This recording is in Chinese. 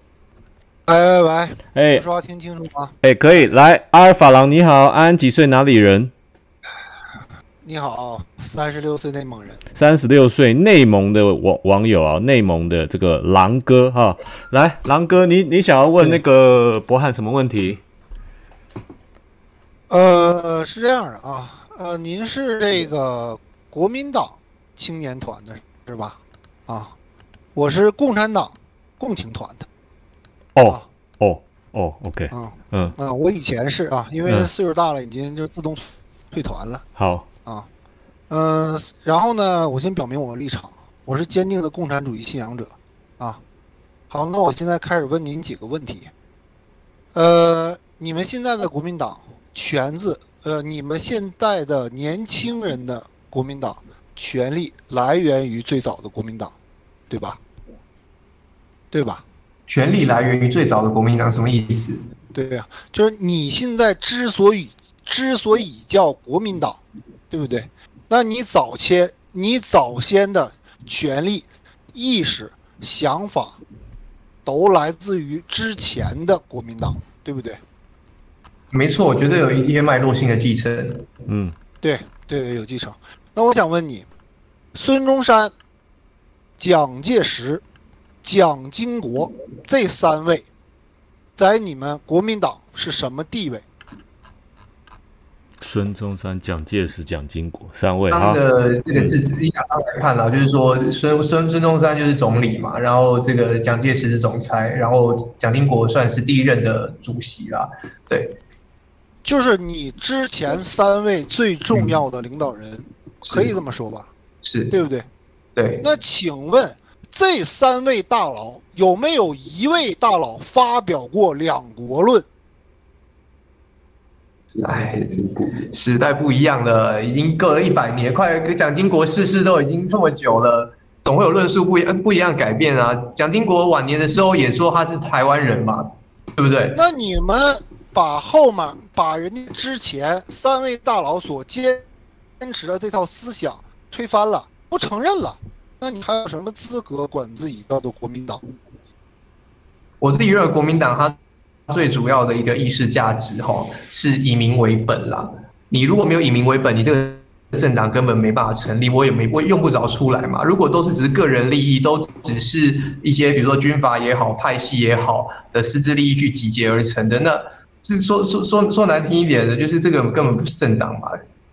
喂喂喂，哎我说话听清楚吗？哎，可以来，阿尔法狼，你好，安安几岁？哪里人？你好，三十六岁内蒙人。三十六岁，内蒙的网网友啊，内蒙的这个狼哥哈，来，狼哥，你你想要问那个博汉什么问题？呃，是这样的啊，呃，您是这个国民党青年团的是吧？啊，我是共产党共青团的。哦哦哦，OK，嗯嗯，嗯，我以前是啊，因为嗯岁数大了，已经就自动退团了。好，啊，嗯、然后呢，我先表明我的立场，我是坚定的共产主义信仰者，啊，好，那我现在开始问您几个问题，呃，你们现在的国民党权字，呃，你们现在的年轻人的国民党权力来源于最早的国民党，对吧？对吧？权力来源于最早的国民党，什么意思？对呀、就是你现在之所以之所以叫国民党，对不对？那你早先你早先的权利、意识、想法，都来自于之前的国民党，对不对？没错，我觉得有一些脉络性的继承。嗯，对对，有继承。那我想问你，孙中山、蒋介石、蒋经国这三位，在你们国民党是什么地位？孙中山、蒋介石、蒋经国三位当哈，的这个制理想上来看了，就是说孙孙孙中山就是总理嘛，然后这个蒋介石是总裁，然后蒋经国算是第一任的主席啦。对，就是你之前三位最重要的领导人，可以这么说吧？是，对不对？对，那请问这三位大佬有没有一位大佬发表过两国论？哎，时代不一样了，已经隔了一百年，快蒋经国逝世都已经这么久了，总会有论述不一不一样改变啊。蒋经国晚年的时候也说他是台湾人嘛，对不对？那你们把后面把人家之前三位大佬所坚坚持的这套思想推翻了，不承认了，那你还有什么资格管自己叫做国民党？我自己认为国民党它最主要的一个意识价值哈是以民为本啦。你如果没有以民为本，你这个政党根本没办法成立，我也没我用不着出来嘛。如果都是只是个人利益，都只是一些比如说军阀也好、派系也好的私自利益去集结而成的，那是说说说说难听一点的，就是这个根本不是政党嘛。